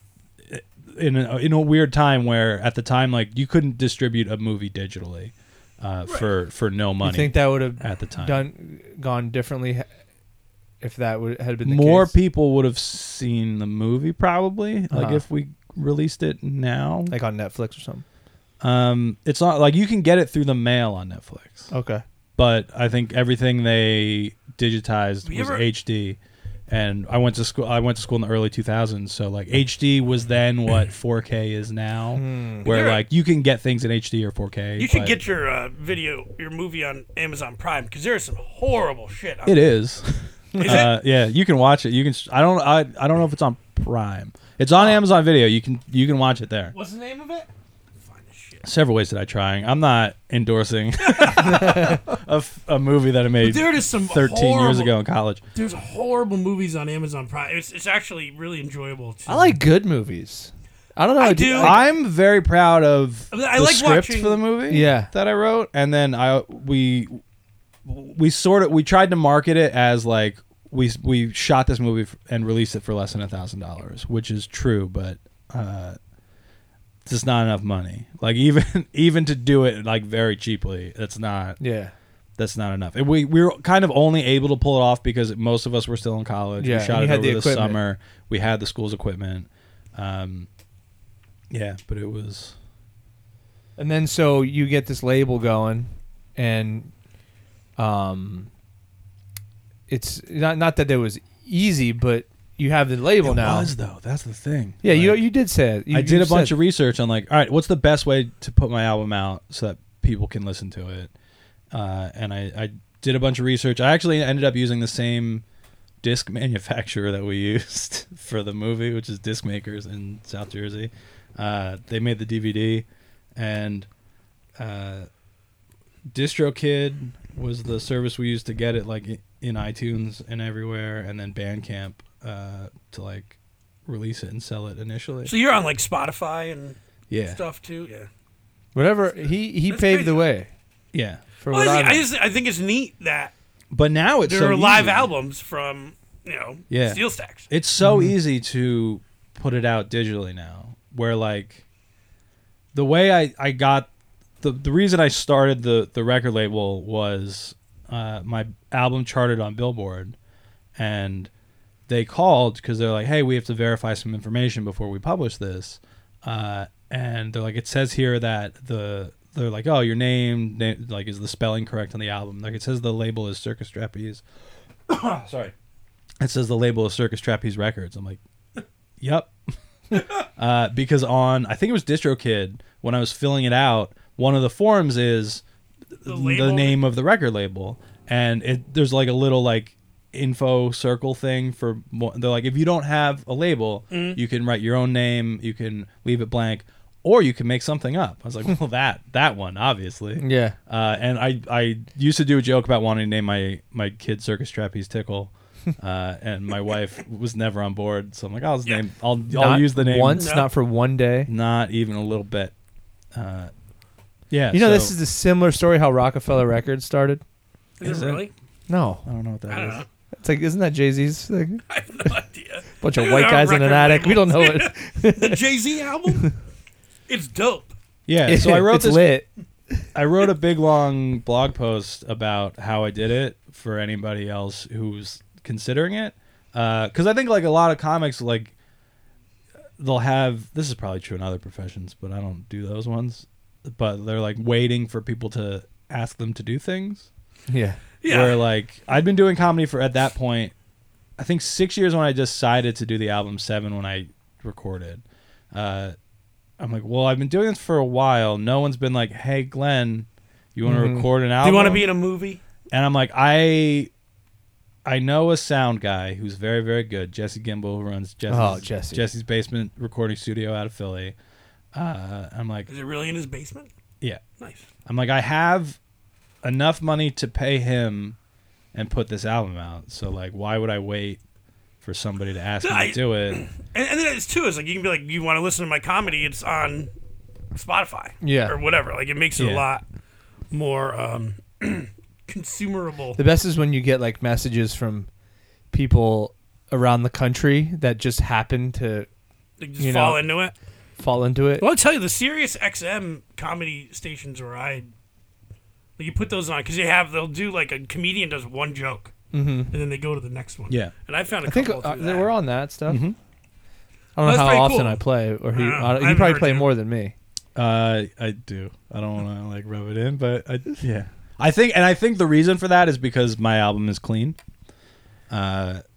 i- in a, in a weird time where at the time like you couldn't distribute a movie digitally uh, for for no you money think that would have at the time. done gone differently if that would had been the more case? people would have seen the movie probably like Uh-huh. if we released it now like on Netflix or something. um it's not like you can get it through the mail on netflix Okay. but i think everything they digitized Have you was ever- hd and i went to school i went to school in the early 2000s so like hd was then what 4k is now where Hmm. You're- like you can get things in hd or 4k You should but get your uh, video, your movie on Amazon Prime because there is some horrible shit. On it is Is it? uh, yeah you can watch it you can i don't I, I don't know if it's on prime it's Oh. on amazon video you can you can watch it there What's the name of it? Find this shit. several ways that I trying. I'm not endorsing a, f- a movie that I made There it is. Some 13 years horrible- ago in college. There's horrible movies on Amazon Prime. It's, it's actually really enjoyable. Too. I like good movies. I don't know. I d- do. I'm very proud of I mean, I the like script watching- for the movie Yeah. that I wrote, and then I we we sort of we tried to market it as like we we shot this movie f- and released it for less than a thousand dollars, which is true, but uh, it's just not enough money. Like even even to do it like very cheaply, it's not yeah. that's not enough. And we, we were kind of only able to pull it off because most of us were still in college. Yeah, we and shot you it had over the the, equipment. summer. We had the school's equipment. Um, yeah, but it was And then so you get this label going, and um, it's not not that it was easy, but you have the label it now. was though. That's the thing. yeah, you Like, you did say it. You, I did you a bunch said- of research on like, all right, what's the best way to put my album out so that people can listen to it? Uh, and I, I did a bunch of research. I actually ended up using the same disc manufacturer that we used for the movie, which is Disc Makers in South Jersey. Uh, they made the DVD, and uh, DistroKid was the service we used to get it like i- in iTunes and everywhere, and then Bandcamp uh, to like release it and sell it initially. So you're on like Spotify and Yeah, stuff too. Yeah. whatever. He he That's paved crazy. the way yeah. for Well, what I, I, think, I know. just I think it's neat that But now it's there so are live easy. albums from you know Yeah. Steel Stacks. It's so easy to put it out digitally now. Where like the way I I got the the reason I started the the record label was uh, my album charted on Billboard, and they called because they're like, hey, we have to verify some information before we publish this, uh, and they're like, it says here that the they're like, oh, your name, na- like, is the spelling correct on the album? Like, it says the label is Circus Trapeze. Sorry it says the label is Circus Trapeze Records. I'm like, yep. uh, because on, I think it was DistroKid, when I was filling it out, one of the forms is the, label? name of the record label. And it there's like a little like info circle thing for more. They're like, if you don't have a label, you can write your own name, you can leave it blank, or you can make something up. I was like, well, that, that one, obviously. Yeah. Uh, and I, I used to do a joke about wanting to name my, my kid Circus Trapeze Tickle. Uh, and my wife was never on board, so I'm like, I'll just name, I'll, I'll Not use the name once, No. not for one day. not even a little bit. Uh, yeah, You know, so- this is a similar story how Rockefeller Records started. Is, Is uh, it it? really? No, I don't know what I that don't is. know. it's like isn't that Jay Z's thing? I have no idea. Bunch of Dude, white our guys in an record attic. We don't know it. The Jay Z album? it's dope. Yeah, so I wrote it's this. lit. I wrote a big long blog post about how I did it for anybody else who's considering it, because I think like a lot of comics like they'll have this is probably true in other professions, but I don't do those ones. But they're like waiting for people to ask them to do things. Yeah. Yeah. where like I'd been doing comedy for at that point, I think six years when I decided to do the album, seven when I recorded. Uh, I'm like, well, I've been doing this for a while. No one's been like, hey, Glenn, you want to record an Do album? you want to Mm-hmm. be in a movie? and I'm like, I, I know a sound guy who's very, very good, Jesse Gimbel, who runs Jesse's, Oh, Jesse. Jesse's basement recording studio out of Philly. Uh, I'm like, Is it really in his basement? yeah. Nice. I'm like, I have enough money to pay him and put this album out. So like, why would I wait for somebody to ask me I- to do it? And, and then it's too. It's like you can be like, you want to listen to my comedy? It's on Spotify, Yeah. or whatever. Like it makes it Yeah. a lot more um, consumerable. The best is when you get like messages from people around the country that just happen to Like, just you fall know. into it. fall into it. Well, I'll tell you, the Sirius XM comedy stations where I, like, you put those on because they have they'll do like a comedian does one joke, and then they go to the next one. Mm-hmm. Yeah. and I found a I think couple uh, through they that. Oh, were on that stuff. Mm-hmm. I don't That's know how pretty often cool. I play, or he, I don't know. I I don't- you haven't probably heard play you. more than me. Uh, I do. I don't want to like rub it in, but I, yeah, I think, and I think the reason for that is because my album is clean. Uh,